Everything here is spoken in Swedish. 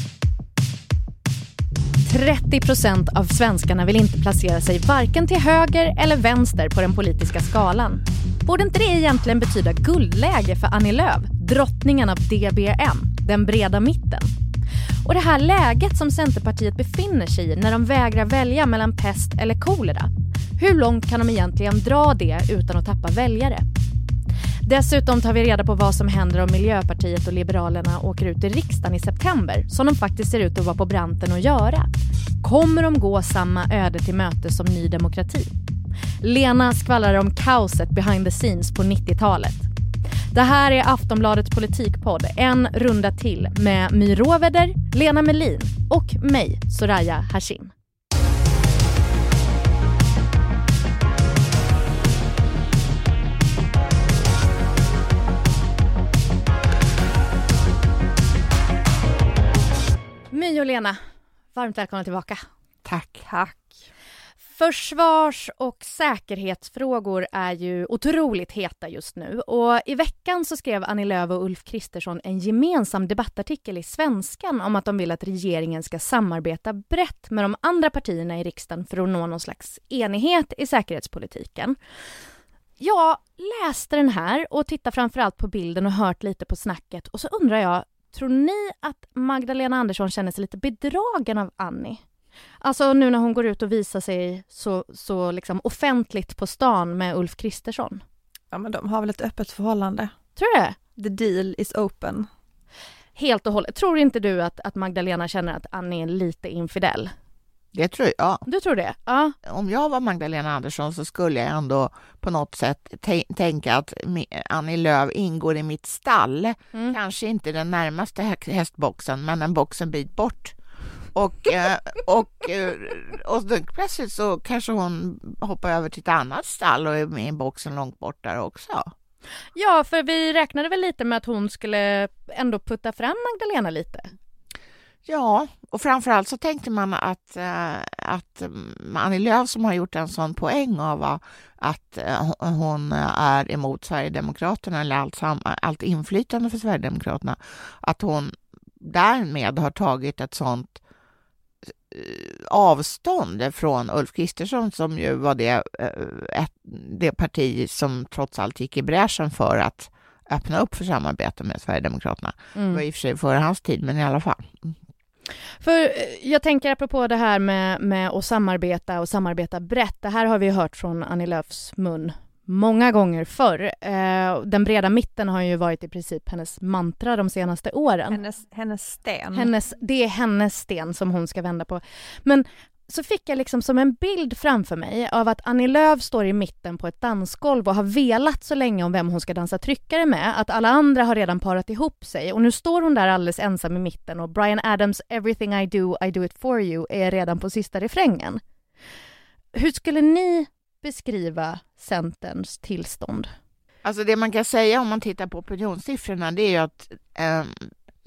30 procent av svenskarna vill inte placera sig varken till höger eller vänster på den politiska skalan. Borde inte det egentligen betyda guldläge för Annie Lööf, drottningen av DBM, den breda mitten? Och det här läget som Centerpartiet befinner sig i när de vägrar välja mellan pest eller kolera. Hur långt kan de egentligen dra det utan att tappa väljare? Dessutom tar vi reda på vad som händer om Miljöpartiet och Liberalerna åker ut i riksdagen i september, som de faktiskt ser ut att vara på branten att göra. Kommer de gå samma öde till möte som Ny Demokrati? Lena skvallrar om kaoset behind the scenes på 90-talet. Det här är Aftonbladets politikpodd, en runda till med My Råveder, Lena Melin och mig, Soraya Hashim. Lena, varmt välkomna tillbaka. Tack. Tack. Försvars och säkerhetsfrågor är ju otroligt heta just nu och i veckan så skrev Annie Lööf och Ulf Kristersson en gemensam debattartikel i Svenskan om att de vill att regeringen ska samarbeta brett med de andra partierna i riksdagen för att nå någon slags enighet i säkerhetspolitiken. Jag läste den här och tittar framförallt på bilden och hört lite på snacket och så undrar jag, tror ni att Magdalena Andersson känner sig lite bedragen av Annie? Alltså nu när hon går ut och visar sig så, så liksom offentligt på stan med Ulf Kristersson. Ja men de har väl ett öppet förhållande. Tror du det? The deal is open. Helt och hållet. Tror inte du att, att Magdalena känner att Annie är lite infidel? Det tror jag. Du tror det? Ja. Om jag var Magdalena Andersson så skulle jag ändå på något sätt tänka att Annie Lööf ingår i mitt stall. Mm. Kanske inte den närmaste hästboxen, men en box en bit bort. Och, eh, och, eh, och då plötsligt så kanske hon hoppar över till ett annat stall och är med i boxen långt bort där också. Ja, för vi räknade väl lite med att hon skulle ändå putta fram Magdalena lite. Ja, och framförallt så tänkte man att, äh, att Annie Lööf som har gjort en sån poäng av att äh, hon är emot Sverigedemokraterna eller allt, allt inflytande för Sverigedemokraterna, att hon därmed har tagit ett sånt avstånd från Ulf Kristersson som ju var det, det parti som trots allt gick i bräschen för att öppna upp för samarbete med Sverigedemokraterna. Mm. Det var i och för sig före hans tid, men i alla fall. För eh, jag tänker apropå det här med, med att samarbeta och samarbeta brett. Det här har vi hört från Annie Lööfs mun många gånger förr. Eh, den breda mitten har ju varit i princip hennes mantra de senaste åren. Hennes, hennes sten. Hennes, det är hennes sten som hon ska vända på. Men så fick jag liksom som en bild framför mig av att Annie Lööf står i mitten på ett dansgolv och har velat så länge om vem hon ska dansa tryckare med att alla andra har redan parat ihop sig och nu står hon där alldeles ensam i mitten och Brian Adams “Everything I do, I do it for you” är redan på sista refrängen. Hur skulle ni beskriva Centerns tillstånd? Alltså det man kan säga om man tittar på opinionssiffrorna det är ju att eh,